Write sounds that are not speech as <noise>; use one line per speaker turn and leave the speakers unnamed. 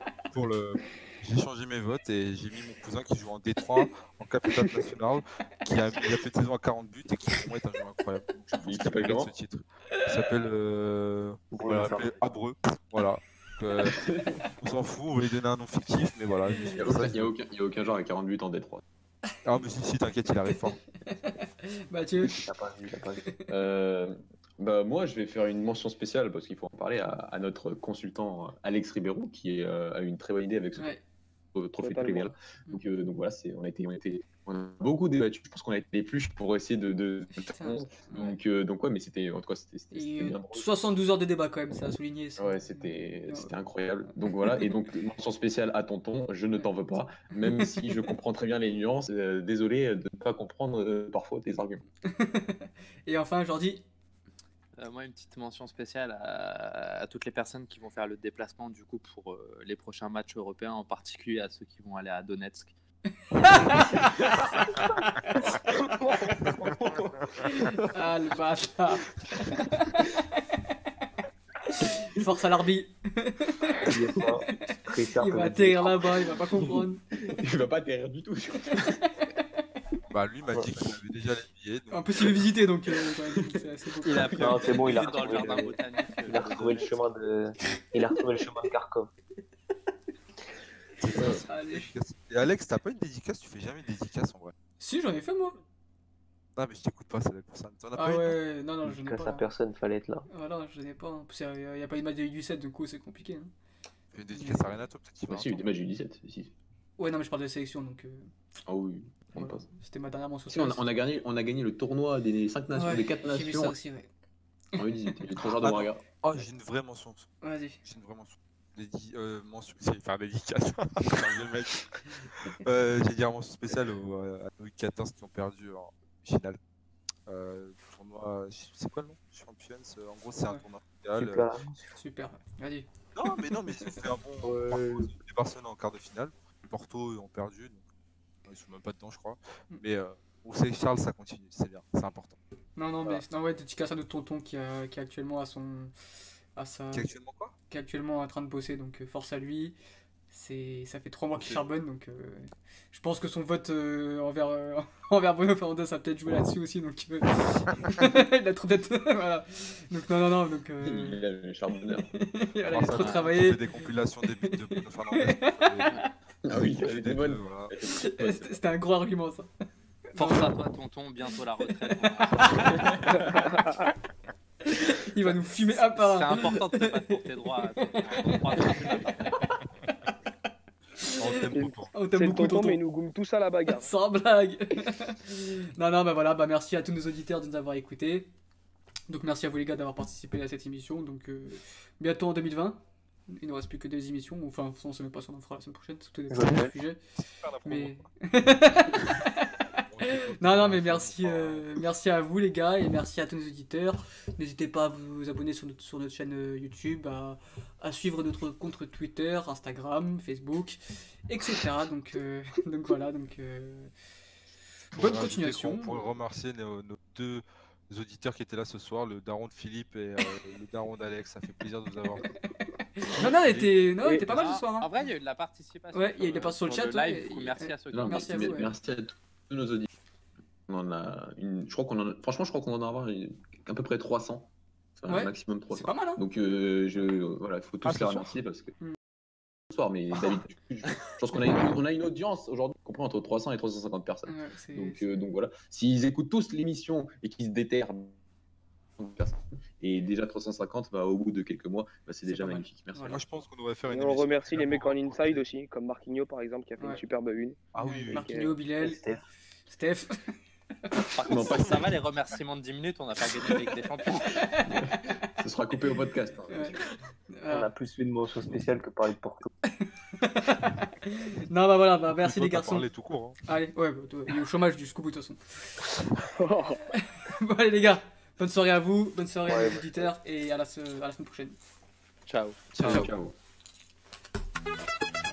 pour le. J'ai changé mes votes et j'ai mis mon cousin qui joue en D3, en capitaine national, qui a, il a fait une saison à 40 buts et qui pour moi est un joueur incroyable. Donc, je pense
Il
qu'il
s'appelle
mérite
comment
ce titre. Il s'appelle euh, Abreu. Voilà. Donc, euh, <laughs> on s'en fout, on va lui donner un nom fictif, mais voilà.
Il n'y a, a aucun, genre à 40 buts en D3.
Ah, mais si, si, t'inquiète, il arrive fort. <laughs>
Mathieu,
T'as pas vu, t'as pas vu.
Euh, bah, moi, je vais faire une mention spéciale parce qu'il faut en parler à, à notre consultant euh, Alex Ribeiro qui euh, a eu une très bonne idée avec ce
ouais.
Euh, trophée de
Totalement.
Premier. Donc, euh, donc voilà, c'est, on, a été, on, a été, on a beaucoup débattu. Je pense qu'on a été les plus pour essayer de,
Putain.
Donc, euh, donc ouais, mais c'était en tout cas c'était, c'était,
Et,
c'était
euh,
bien drôle.
72 heures de débat quand même, ça a souligné. ça.
Ouais, c'était,
Ouais.
c'était incroyable. Donc voilà, et donc <laughs> mention spéciale à Tonton, je ne t'en veux pas, même si je comprends très bien les nuances. euh, désolé de ne pas comprendre euh, parfois tes arguments. <laughs>
Et enfin, Jordi,
moi, une petite mention spéciale à, à toutes les personnes qui vont faire le déplacement du coup pour euh, les prochains matchs européens, en particulier à ceux qui vont aller à Donetsk. <laughs>
ah le bâtard. Force à l'arbitre,
Il
va atterrir là-bas, il va pas comprendre.
Il va pas atterrir du tout. <laughs>
Bah, lui m'a dit qu'il avait déjà les billets. donc-
En plus, il veut visiter donc euh, c'est assez beau.
Il a pris
Non,
un
c'est bon, il a
visite dans le
retrouvé
botanique.
Il a
euh, de
retrouvé le chemin de. Il a retrouvé le chemin de Kharkov.
Et Alex, t'as pas une dédicace? Tu fais jamais de dédicace en vrai.
Si, j'en ai fait moi.
Non, mais je t'écoute pas, c'est la personne. T'en as
Ah
pas une
ouais, non, non, je n'ai pas.
personne, fallait être là.
Voilà, je n'ai pas. En plus, il n'y a pas une match de U17, du coup, c'est compliqué. hein.
Une dédicace à Renato, peut-être qu'il va
Ah, si,
entendre.
matchs du 17. Si.
Ouais, non, mais je parle de sélection donc. euh,
Ah oui.
C'était ma dernière mention.
Si, on, a, on, a gagné, on a gagné le tournoi des 5 nations, des 4 nations. J'ai ça
aussi, ouais.
En U18, j'ai trop genre de Braga.
Oh, j'ai une vraie mention.
Vas-y.
J'ai une vraie mention. Dédi euh, mention, c'est faire dédicace. <laughs> mec. euh, j'ai dit une mention spéciale aux, à nos 14 qui ont perdu en finale. Euh, tournoi, c'est quoi le nom? Champions. En gros, c'est un tournoi
mondial. Super. Euh... Super. Vas-y.
Non, mais non, mais c'est un bon. <laughs> Ouais. Barcelone en quart de finale. Porto ont perdu, donc ils sont même pas dedans, je crois. Mm. Mais euh, au c'est Charles, ça continue, c'est bien, c'est important.
Non, non, voilà. mais non, ouais, dédicace à notre tonton qui, a, qui est actuellement à son. À
sa... Qui est actuellement quoi?
Qui est actuellement en train de bosser, donc euh, force à lui. C'est, ça fait trois mois qu'il charbonne, donc euh, je pense que son vote euh, envers, euh, <laughs> envers Bruno Fernandez a peut-être joué là-dessus aussi, donc euh, <laughs> il a trop peut-être, <laughs> voilà. Donc non, non, non, donc.
Il a le charbonneur.
il a trop travaillé.
On fait des compilations des buts de Bruno Fernandez.
Ah oui, <laughs> c'était bonne. <laughs>
C'était un gros argument ça.
Force à toi, tonton, bientôt la retraite. <laughs>
il va nous fumer à part.
C'est important de te battre pour tes droits.
On t'aime beaucoup, tonton, mais ils nous goûtent tous à la bagarre.
Sans blague. non, non, bah voilà, bah merci à tous nos auditeurs de nous avoir écoutés. Donc merci à vous les gars d'avoir participé à cette émission. Donc euh, bientôt en 2020. Il ne reste plus que des émissions. Enfin, on ne sait même pas si on en fera la semaine prochaine. C'est tout des sujets. Mais... <laughs> <laughs> non, non, mais merci, euh, merci à vous les gars et merci à tous nos auditeurs. N'hésitez pas à vous abonner sur notre, sur notre chaîne euh, YouTube, à, à, suivre notre compte Twitter, Instagram, Facebook, etc. Donc, euh, <laughs> donc voilà, donc bonne continuation.
Pour remercier nos, nos, deux auditeurs qui étaient là ce soir, le daron de Philippe et le daron d'Alex. Ça fait plaisir de vous avoir.
non, non, était, non, était pas mal ce soir. Hein.
En vrai, il y a eu de la participation.
Ouais, il y a eu de la participation sur le chat.
Live. Merci à ceux qui
non, merci, à vous, merci à tous nos auditeurs. On en a une... je crois qu'on en a... Franchement, je crois qu'on en a avoir à peu près 300. Enfin,
ouais.
un maximum 300.
C'est pas mal, hein
Donc, euh, je... voilà, il faut tous ah, les remercier parce que. Mm. Soir, mais <laughs> d'habitude, je pense qu'on a, une... on a une audience aujourd'hui compris entre 300 et 350 personnes.
Ouais,
donc, euh, donc voilà, s'ils écoutent tous l'émission et qu'ils se déterrent et déjà 350 bah, au bout de quelques mois bah, c'est déjà magnifique merci
voilà. moi je pense qu'on devrait faire une
et on remercie les mecs en inside aussi comme Marquinhos par exemple qui a fait
ouais.
une superbe une
ah oui, oui.
Marquinhos Bilal Steph, Steph. <laughs>
non, pas ça va les remerciements de 10 minutes, on n'a pas gagné avec des champions. <laughs>
Ce sera coupé au podcast. Hein,
ouais. On a plus fait de mention spéciale que parler de Porto. <laughs>
non, bah voilà, bah, merci les garçons.
Parler tout court. Hein.
Allez, ouais, bah, il est au chômage jusqu'au bout de toute façon. <laughs> bon, allez les gars, bonne soirée à vous, bonne soirée ouais, à nos auditeurs et à la, à la semaine prochaine.
Ciao.
Ciao. ciao. ciao.